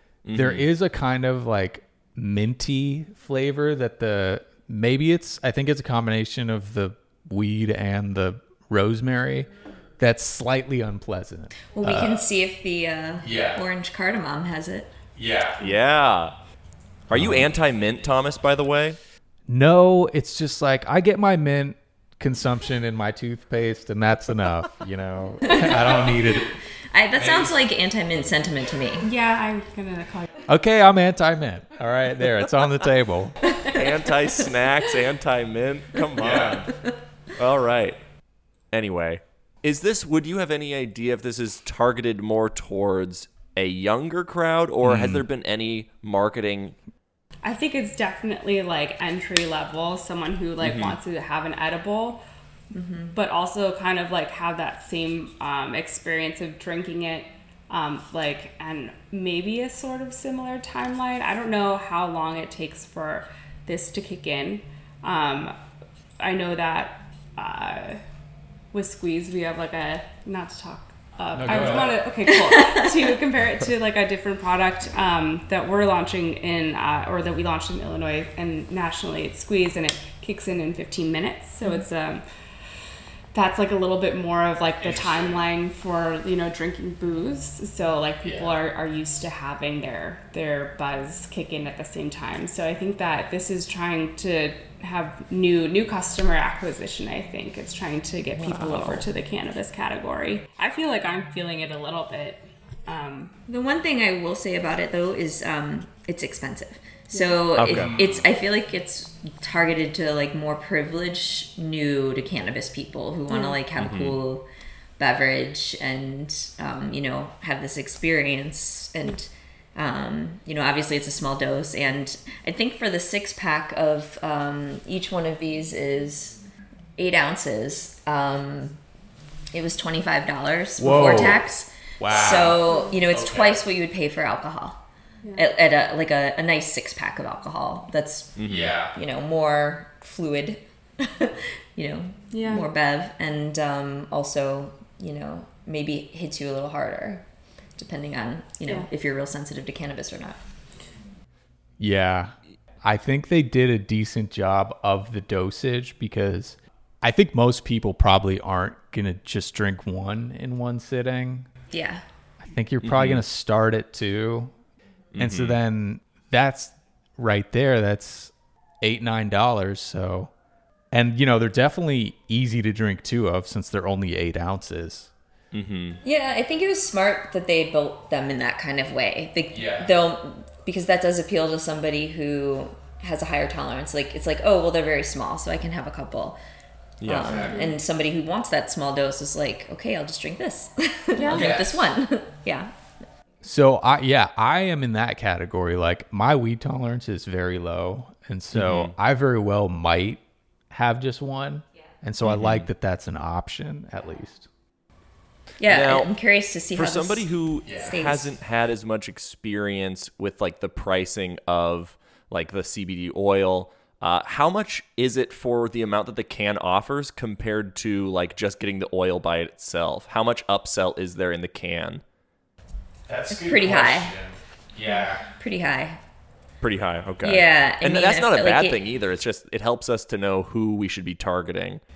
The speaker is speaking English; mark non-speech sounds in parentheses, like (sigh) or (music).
there is a kind of like minty flavor that the maybe it's I think it's a combination of the weed and the rosemary that's slightly unpleasant. well we can see if the uh, yeah. orange cardamom has it Yeah. Yeah. Are you anti mint, Thomas, by the way? No, it's just like I get my mint consumption in my toothpaste and that's enough, you know. I don't need it. I, that sounds like anti-mint sentiment to me Yeah, I'm gonna call you. Okay, I'm anti mint. All right, there, it's on the table. Anti snacks, anti mint? Come on. All right. Anyway, is this would you have any idea if this is targeted more towards a younger crowd or has there been any marketing I think it's definitely like entry level, someone who like wants to have an edible, but also kind of like have that same um, experience of drinking it, um, like and maybe a sort of similar timeline. I don't know how long it takes for this to kick in. Um, I know that uh, with Squeeze we have like a not to talk. Uh, I go was ahead. want to okay cool (laughs) to compare it to like a different product um, that we're launching in uh, or that we launched in Illinois and nationally it's Squeeze and it kicks in in 15 minutes so it's um that's like a little bit more of like the timeline for you know drinking booze so like people are, are used to having their their buzz kick in at the same time so i think that this is trying to have new new customer acquisition i think it's trying to get people over to the cannabis category i feel like i'm feeling it a little bit um, The one thing I will say about it though is um, it's expensive. So Okay. it, it's I feel like it's targeted to like more privileged, new to cannabis people who want to like have a cool beverage and um, you know have this experience and um, you know obviously it's a small dose and i think for the six pack of um, each one of these is eight ounces um, it was $25 Whoa. before tax Wow. so you know it's twice what you would pay for alcohol at, at a like a, a nice six pack of alcohol that's Yeah. you know more fluid (laughs) you know Yeah. more bev and um, also you know maybe hits you a little harder depending on you know Yeah. if you're real sensitive to cannabis or not Yeah. I think they did a decent job of the dosage because I think most people probably aren't going to just drink one in one sitting. yeah I think you're probably going to start at 2 And so then that's right there. That's eight, nine dollars. So, and you know, they're definitely easy to drink two of since they're only eight ounces. yeah i think it was smart that they built them in that kind of way they, Yeah. they'll because that does appeal to somebody who has a higher tolerance like it's like oh well they're very small so i can have a couple Yeah. um, and somebody who wants that small dose is like okay i'll just drink this (laughs) i'll drink Yes. this one (laughs) yeah So I yeah, I am in that category. Like my weed tolerance is very low, and so I very well might have just one. And so I like that that's an option at least. Yeah, Now, I'm curious to see for how this- somebody who stays. hasn't had as much experience with like the pricing of like the CBD oil, uh, how much is it for the amount that the can offers compared to like just getting the oil by itself? How much upsell is there in the can? That's It's good pretty high. question. Yeah. pretty high. Pretty high. Okay. Yeah, I and mean, that's I not a feel like bad it- thing either. It's just it helps us to know who we should be targeting.